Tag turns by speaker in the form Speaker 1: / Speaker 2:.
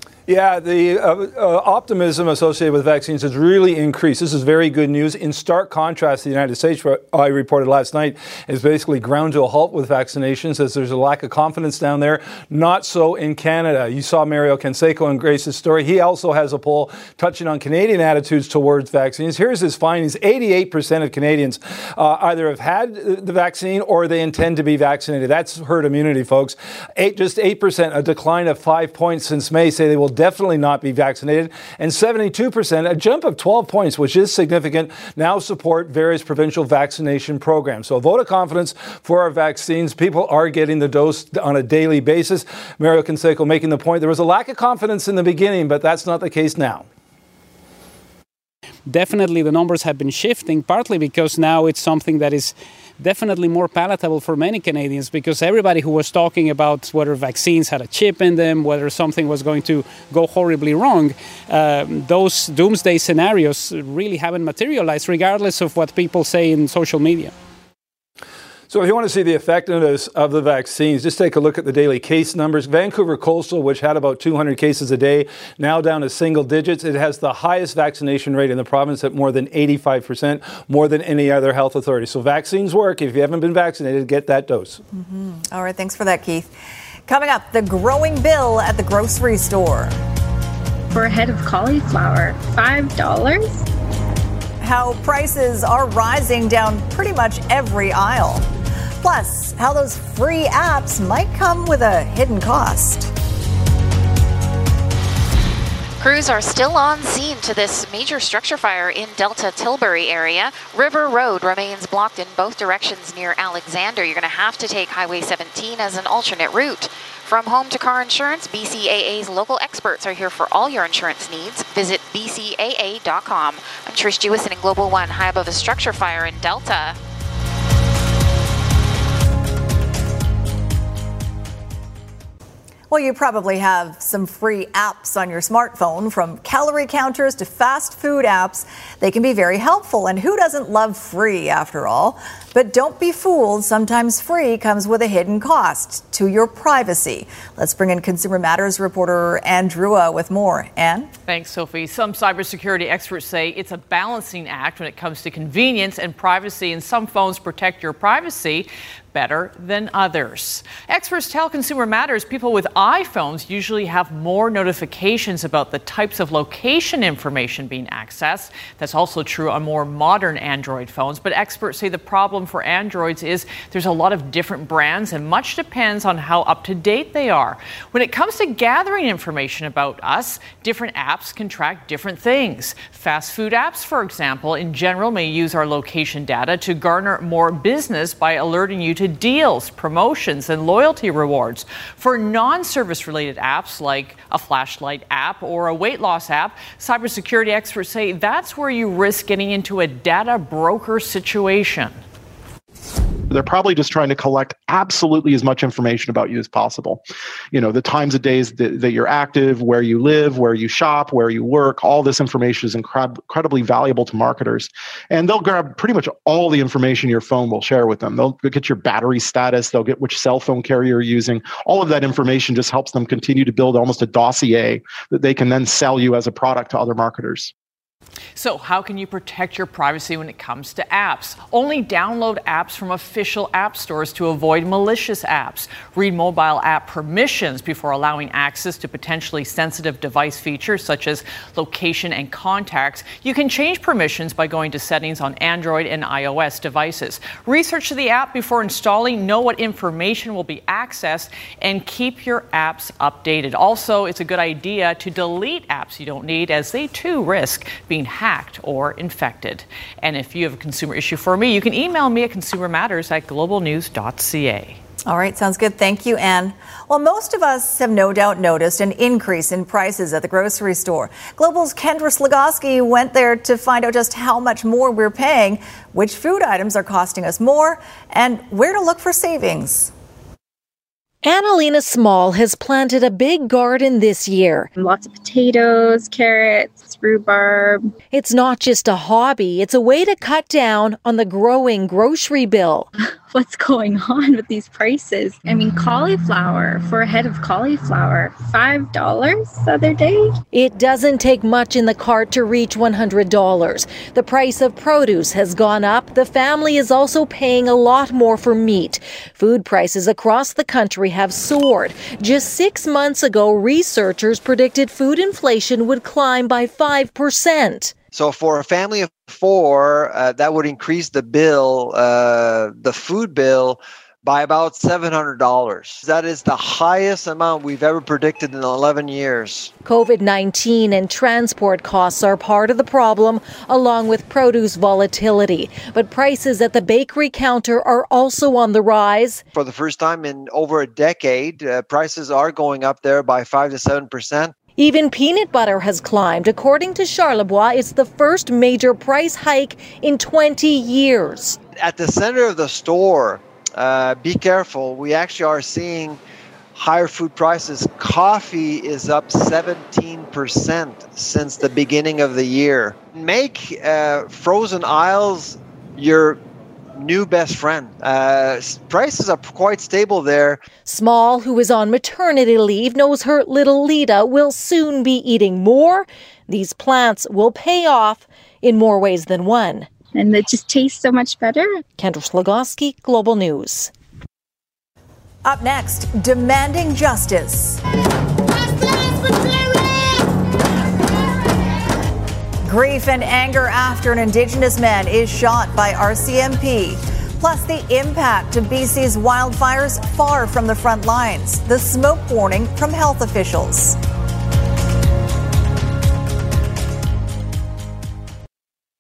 Speaker 1: Yeah, the uh, uh, optimism associated with vaccines has really increased. This is very good news. In stark contrast the United States, where I reported last night, is basically ground to a halt with vaccinations as there's a lack of confidence down there. Not so in Canada. You saw Mario Canseco in Grace's story. He also has a poll touching on Canadian attitudes towards vaccines. Here's his findings 88% of Canadians uh, either have had the vaccine or they intend to be vaccinated. That's herd immunity, folks. Eight, just 8%, a decline of five points since May, say they will definitely not be vaccinated. And 72%, a jump of 12 points, which is significant, now support various provincial vaccination programs. So a vote of confidence for our vaccines. People are getting the dose on a daily basis. Mario Canseco making the point there was a lack of confidence in the beginning, but that's not the case now
Speaker 2: definitely the numbers have been shifting, partly because now it's something that is definitely more palatable for many Canadians because everybody who was talking about whether vaccines had a chip in them, whether something was going to go horribly wrong, um, those doomsday scenarios really haven't materialized, regardless of what people say in social media.
Speaker 1: So, if you want to see the effectiveness of the vaccines, just take a look at the daily case numbers. Vancouver Coastal, which had about 200 cases a day, now down to single digits. It has the highest vaccination rate in the province at more than 85%, more than any other health authority. So, vaccines work. If you haven't been vaccinated, get that dose.
Speaker 3: Mm-hmm. All right, thanks for that, Keith. Coming up, the growing bill at the grocery store.
Speaker 4: For a head of cauliflower, $5?
Speaker 3: How prices are rising down pretty much every aisle. Plus, how those free apps might come with a hidden cost.
Speaker 5: Crews are still on scene to this major structure fire in Delta Tilbury area. River Road remains blocked in both directions near Alexander. You're going to have to take Highway 17 as an alternate route. From home to car insurance, BCAA's local experts are here for all your insurance needs. Visit bcaa.com. I'm Trish Jewison in Global One, high above a structure fire in Delta.
Speaker 3: Well, you probably have some free apps on your smartphone, from calorie counters to fast food apps. They can be very helpful, and who doesn't love free after all? But don't be fooled, sometimes free comes with a hidden cost to your privacy. Let's bring in Consumer Matters reporter Anne Drewa with more. Anne?
Speaker 6: Thanks, Sophie. Some cybersecurity experts say it's a balancing act when it comes to convenience and privacy, and some phones protect your privacy better than others. Experts tell Consumer Matters people with iPhones usually have more notifications about the types of location information being accessed. That's also true on more modern Android phones, but experts say the problem for Androids is there's a lot of different brands and much depends on how up to date they are. When it comes to gathering information about us, different apps can track different things. Fast food apps, for example, in general may use our location data to garner more business by alerting you to deals, promotions, and loyalty rewards. For non service related apps like a flashlight app or a weight loss app, cybersecurity experts say that's where you risk getting into a data broker situation.
Speaker 7: They're probably just trying to collect absolutely as much information about you as possible. You know, the times of days that, that you're active, where you live, where you shop, where you work, all this information is incred- incredibly valuable to marketers. And they'll grab pretty much all the information your phone will share with them. They'll get your battery status, they'll get which cell phone carrier you're using. All of that information just helps them continue to build almost a dossier that they can then sell you as a product to other marketers.
Speaker 6: So, how can you protect your privacy when it comes to apps? Only download apps from official app stores to avoid malicious apps. Read mobile app permissions before allowing access to potentially sensitive device features such as location and contacts. You can change permissions by going to settings on Android and iOS devices. Research the app before installing, know what information will be accessed, and keep your apps updated. Also, it's a good idea to delete apps you don't need as they too risk being hacked hacked or infected. And if you have a consumer issue for me, you can email me at consumermatters at globalnews.ca.
Speaker 3: All right, sounds good. Thank you, Anne. Well, most of us have no doubt noticed an increase in prices at the grocery store. Global's Kendra Slugoski went there to find out just how much more we're paying, which food items are costing us more, and where to look for savings.
Speaker 8: Annalena Small has planted a big garden this year.
Speaker 4: Lots of potatoes, carrots, rhubarb.
Speaker 8: It's not just a hobby, it's a way to cut down on the growing grocery bill.
Speaker 4: What's going on with these prices? I mean, cauliflower for a head of cauliflower, $5 the other day.
Speaker 8: It doesn't take much in the cart to reach $100. The price of produce has gone up. The family is also paying a lot more for meat. Food prices across the country have soared. Just six months ago, researchers predicted food inflation would climb by 5%.
Speaker 9: So for a family of four, uh, that would increase the bill, uh, the food bill, by about $700. That is the highest amount we've ever predicted in 11 years.
Speaker 8: COVID 19 and transport costs are part of the problem, along with produce volatility. But prices at the bakery counter are also on the rise.
Speaker 9: For the first time in over a decade, uh, prices are going up there by 5 to 7%.
Speaker 8: Even peanut butter has climbed. According to Charlebois, it's the first major price hike in 20 years.
Speaker 9: At the center of the store, uh, be careful. We actually are seeing higher food prices. Coffee is up 17% since the beginning of the year. Make uh, frozen aisles your new best friend. Uh, prices are quite stable there.
Speaker 8: Small, who is on maternity leave, knows her little Lita will soon be eating more. These plants will pay off in more ways than one.
Speaker 4: And it just tastes so much better.
Speaker 8: Kendra Slugoski, Global News.
Speaker 3: Up next, demanding justice. Grief and anger after an Indigenous man is shot by RCMP. Plus, the impact of BC's wildfires far from the front lines. The smoke warning from health officials.